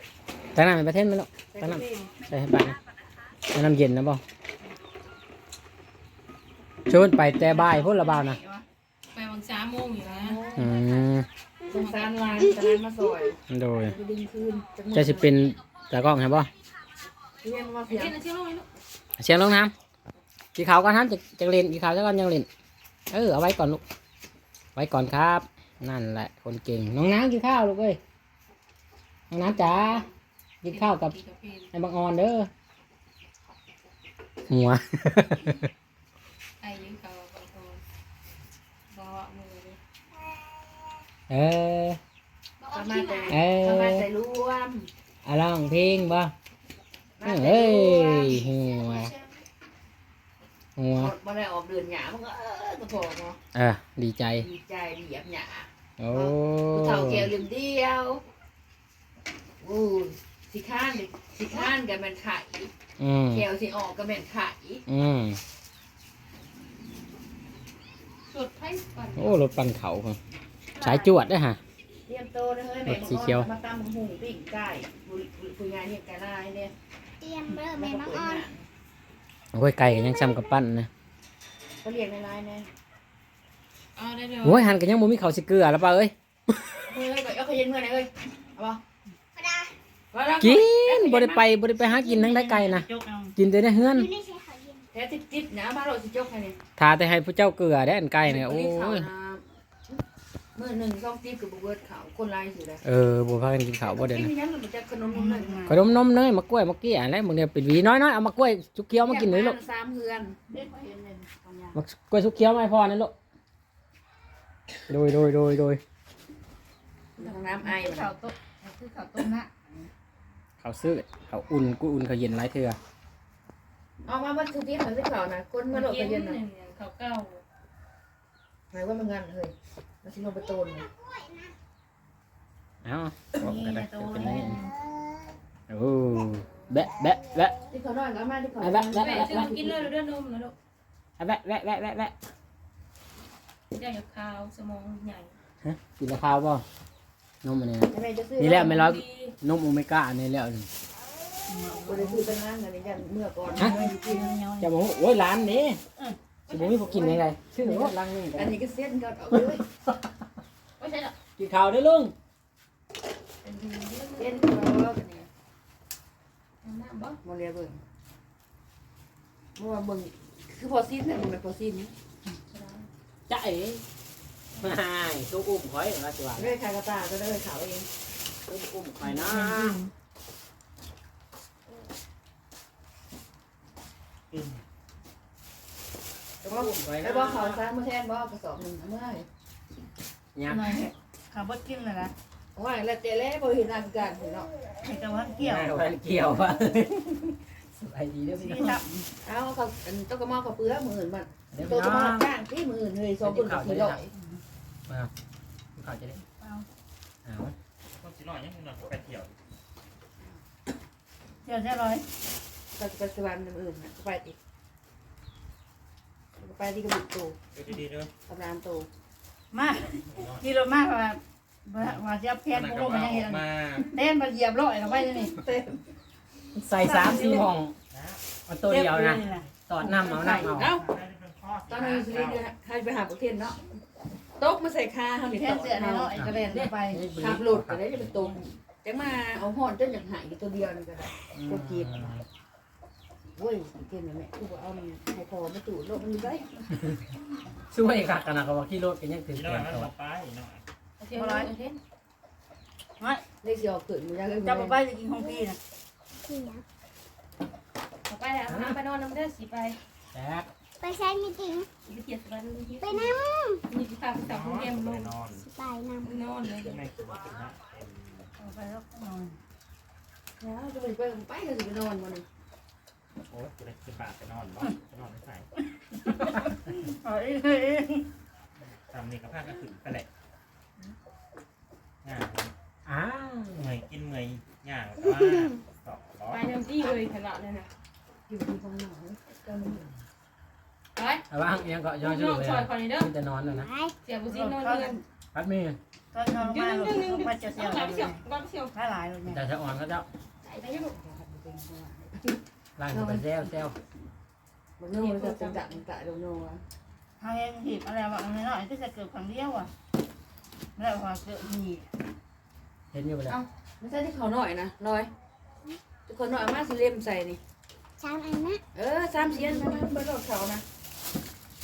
ตั้งน้ำให้ประเทศไหมลูกตั้งน้ำใส่ให้ปลานะตั้งน้ำเย็นนะบ่ชวนไปแต่บ่ายพุ่นละบ่าวนะ ไปวันสามโมงอยู่นะ อืม สงสารลานสารมาซอยโดยจะดึงคืนจะสิเป็นตากล้องใช่ป่ะเรียนมาเสียเล่นนะเชี่ยวลงไหมลูกเสียงลงน้ำกี่ขาวกันครับจะจะเล่นกี่ขาวจะกันยังเล่นเออเอาไว้ก่อนลูกไว้ก่อนครับ นั่นแหละคนเก่งน้องน้ำกินข้าวลูกเอ้ยน้องน้ำจ๋ากินข้าวกับดีกับเพนไอ้บางออนเด้อหัว ไอ้ยืนเขาบางคนบอกมือเลย เออประมาณแต่เอประมาณอแต่รวมอะร้องเพลงบ่เอ้ยหัวหัวหมดมาได้ออกเดือนหยามันก็เออก็พอเนาะเออดีใจดีใจดีแบบหยาโอ้ผู้เฒ่าแก้วลืมเดียวอู้สิข้านดิสิข้านกับแม่นไข่อืมแก้วสิออกกับแม่นไข่อืมสุดไพ่ปั่นโอ้รถปั่นเขาครับ สายจวดด้วยฮะ เตรียมโตนะเฮ้ยแม่รถสีเขียว มาตำหุงปิ้งไก่ผู้ผู้งานเนี่ยไก่ลายเนี่ยเตรียมเริ่มแม่น้องออนโอ้ยไก่ก็ยังซ้ำกับปั้นนะเขาเรียกในลายเนี่ยเอาได้เลยโอ้ยหันกันยังบ่มีเขาวสิเกลือแล้วป่ะเอ้ยเฮ้ยเอาเขาเย็นเมื่อไหร่เฮ้ยเอาป่ะพระดาว่าแล้วกินบ่ได้ไปบ่ได้ไปหากินทั้งได้ไก่นะจกเอากินแต่ในเฮือนอยู่ในเสียเขาเย็นแท้ติดติดๆนะมาโรสิจกให้เนี่ยทาแต่ให้ผู้เจ้าเกลือได้อันไก่เนี่ยโอ้ยเมื่อหนึ่งช่องติ๊บกับเบิร์ดขาวคนลายอยู่เลยเออบ่พากันกินข้าวบ่เด้กินนะยังมันจะขนมนมเลยขนมนมเนยมะกล้วยมะเกี้ยอะไรมึงเนี่ยเป็นหวีน้อยๆเอามะกล้วยสุกเขียวมากินเลยลูกสามเฮือนเด็กเห็นเลยเอายามะกล้วยสุกเขียวมาให้พอนะลูกโดยโดยโดยโดยทางน้ำไอคือเขาต้มคือเขาต้มนะเขาซื้อเขาอุ่นกูอุ่นเขาเย็นหลายเทื่อเอามาวัดทุกที่เหมือนที่เขานะคนมาโหลดเย็กันนเย็นหนะนึ่งเขาเก้า หมายว่ามันงานเลยมาชิลงไปโตนเลยเอ้าบอกกันได้เป็นไงโอ้แบะแบะแบะที่เขานอนแล้วมาที่เขาเอาละละแม่ชื่อกินเลยเรื่องนมนะลูกแบะแบะแบะแบะแบะย่างกับข้าวสมองใหญ่ฮะกินราคาวป่ะนมอันนี้นะแม่จะซื้อนี่แหละไม่ร้อยนมโอเมก้าอันนี้แล้วนี่บริสุทธิ์ตั้งนานเลยยันเมื่อก่อนจะบอกว่าโอ้ยร้านนี้ จะบอกว่าพวกกินยังไงชื่อว่าร้านนี้อันนี้ก็เส้นก็เอาเลยไม่ใช่หรอกกินข้าวได้ลุงเป็นดีเรื่องเส้นก็เอากันนี่น้ำบ่โมเรียเบิ่งเมื่อเบิ่งคือพอสิ้นเนี่ยมันเป็นพอสิ้นจ้าเอ๋ไม่ตัวอุ้มข่อยว่าจะว่าเรื่อยคากระตาก็เรื่อยเขาเองตัวอุ้มข่อยนะ ตัวอุ้มข่อยไอ้นะบ่เขาซะเมื่อแทนบ่กระสอบหนึ่งเมื่อเนี่ยหน่อยขับรถกินเลยนะว่าแล้วเจ๊เล่บ่เห็นงานการเนาะให้ตะวันเกี่ยวเกี่ยวว่ะสบายดีเด้อพี่นี่น้องตับเอาเขาต้องกระมอเขาเปลือกหมื่นมันเดี๋ยวตัวพี่กระน้มอองจ้างที่หมื่นเลยสองคนสี่ร้อยข้าวจะได้เอาต้องสิหน่อยยังมึงหน่อยไปเที่ยวเกี่ยวใช่ร้อยปัจจุบันอื่นไปติ ไปที่กระบุกตูเดี๋ยวดีๆเด้อกำลังตูมาที่เรามากว่าว่าจะแพนขนาดพวกกระมันเป๋ายังอเห็อนกมาเต้นมาเหยียบร้อยเข้าไปนี่เต้นใส่สามสี่ห้องเอาตัวเดียวนะตอดน้ำเอาน้ำเอาเอ้าตอนนั้นสิใครไปหาประเทศเนาะตกมาใส่คาเขาแค่เสือในเนาะไอ้กระเด็นไปขับรถก็ได้จะเป็นตรงจังมาเอาห่อนจนอยากหายตัวเดียวนี่ก็ได้ก็กีบ โอ้ยเก่งเลยแม่กูเอามันให้พอมาตู่โลกมันอยู่ได้ช่วยคักกันนะก็ว่าขี่รถกันยังถึงอีแกน้อยนมันต่อมาไปอีน้อยเสียเลยเห็นได้สิออกขึ้นมันยังจะไปจะกินของพี่นะเสียไปแล้วไปนอนน้ำเด้อสิไปแจ๊กไปใช้มีจริงไปเกียรติบ้านนี่ไปน้มีที่ฝากสาวเกมลงนอนำไปน้นอนเลยไม่กินกินนะ ไปแล้วนอน แล้วจะไปไปไปก็สิไปนอนมัน โอ้ยกูได้จะปาดไปนอนบ่ไปนอนไม่ใส่เอ้ยเอ้ยทำนี่กับผ้าก็ขึ้นไปแหละง่ายอ้าวเมื่อยกินเมื่อยย่างแต่ว่าสอบร้อไปยน้ำที่เลยขนาดนั้นนะอยู่ที่ห้องนอนก็มีไปเอาว่างเอียงก็ย่อน้ชื่อองเลยซอยคนนี้เด้อมันจะนอนแล้วำนะไปเสียบุษีนอนเรือนพัดมีตอนนอนยืมานนึงนึงนึงไปจะเสียวก้อนเสียวก้อนเสียวถ้าหลายเลยเนี่ยแต่จะอ่อนก็จะไปยัง ล่างไปแซวแซวมันโน่จะเป็นจังกะโดโน่เขาเห็นหีบอะไรวะอันนี้หน่อยที่จะเกิดครั้งเดียวอะแล้วพอเกิดหีบเห็นอยู่เลยไม่ใช่ที่เขาหน่อยนะน้อยทุกคนหน่อยมาสิเล่มใส่นี่สามอันนะเออสามเสียนมาเปิดรถเขานะ